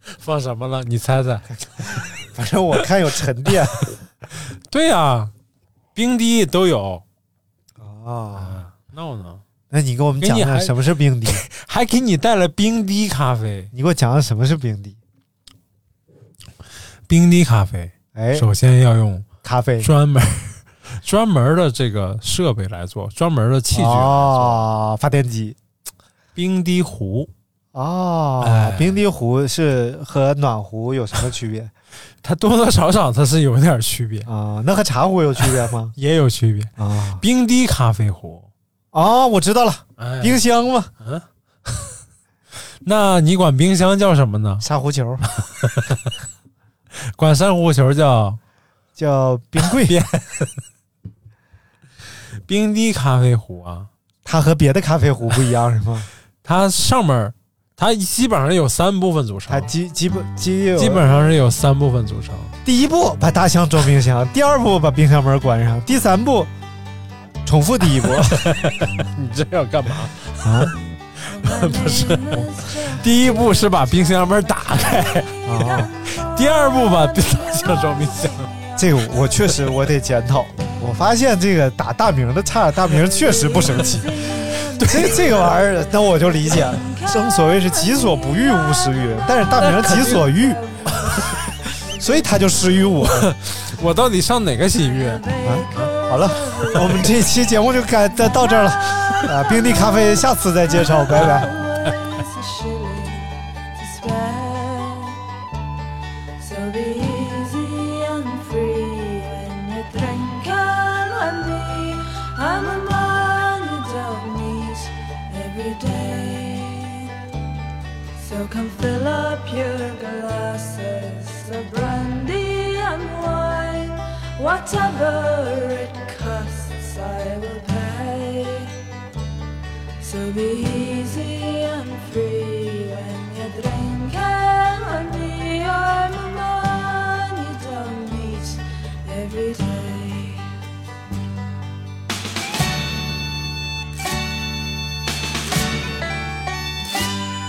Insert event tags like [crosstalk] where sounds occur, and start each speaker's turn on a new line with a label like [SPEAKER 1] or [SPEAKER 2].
[SPEAKER 1] 放什么了？你猜猜？
[SPEAKER 2] 反正我看有沉淀
[SPEAKER 1] 对呀、冰滴都有
[SPEAKER 2] 啊。
[SPEAKER 1] 啊，闹呢，
[SPEAKER 2] 那你给我们讲
[SPEAKER 1] 给哎你
[SPEAKER 2] 讲
[SPEAKER 1] 还
[SPEAKER 2] 什么是冰滴？
[SPEAKER 1] 还给你带了冰滴咖啡。
[SPEAKER 2] 你给我讲讲什么是冰滴？
[SPEAKER 1] 冰滴咖啡
[SPEAKER 2] 哎，
[SPEAKER 1] 首先要用
[SPEAKER 2] 咖啡
[SPEAKER 1] 专门 [laughs] 专门的这个设备来做，专门的器具来做。
[SPEAKER 2] 啊，发电机
[SPEAKER 1] 冰滴壶
[SPEAKER 2] 啊
[SPEAKER 1] 哎，
[SPEAKER 2] 冰滴壶是和暖壶有什么区别
[SPEAKER 1] 它多多少少它是有点区别，
[SPEAKER 2] 啊？那和茶壶有区别吗？
[SPEAKER 1] 也有区别。
[SPEAKER 2] 啊
[SPEAKER 1] 冰滴咖啡壶，
[SPEAKER 2] 啊，我知道了，
[SPEAKER 1] 哎，
[SPEAKER 2] 冰箱嘛，
[SPEAKER 1] 那你管冰箱叫什么呢？
[SPEAKER 2] 沙壶球
[SPEAKER 1] 管珊瑚球叫
[SPEAKER 2] 叫冰柜，
[SPEAKER 1] 冰滴咖啡壶啊。
[SPEAKER 2] 它和别的咖啡壶不一样是吗？
[SPEAKER 1] 它上面儿它基本上有三部分组成
[SPEAKER 2] 它，基基本基有
[SPEAKER 1] 基本上是有三部分组成。
[SPEAKER 2] 第一步把大象装冰箱，第二步把冰箱门关上，第三步重复第一
[SPEAKER 1] [laughs]
[SPEAKER 2] 步
[SPEAKER 1] 你这要干嘛？
[SPEAKER 2] 嗯啊
[SPEAKER 1] [laughs] 不是，第一步是把冰箱门打开，哦
[SPEAKER 2] 啊！
[SPEAKER 1] [laughs] 第二步把冰箱装冰箱。
[SPEAKER 2] 这个我确实我得检讨，我发现这个打大名的差，大名确实不生气。这这个玩意儿，那我就理解了。正所谓是己所不欲，勿施于人。但是大明己所欲，所以他就施于我。
[SPEAKER 1] [laughs]
[SPEAKER 2] 啊
[SPEAKER 1] 我到底上哪个啊洗浴？
[SPEAKER 2] 好了，我们这期节目就该到到这儿了。啊，冰滴咖啡，下次再介绍，拜拜。
[SPEAKER 3] So be easy and free when you drink and with me. I'm a man you don't meet every day. So come fill up your glasses of brandy and wine. [laughs] Whatever it costs, I will pay. So be easy and free when you drink and with me I'm a man you don't meet every day.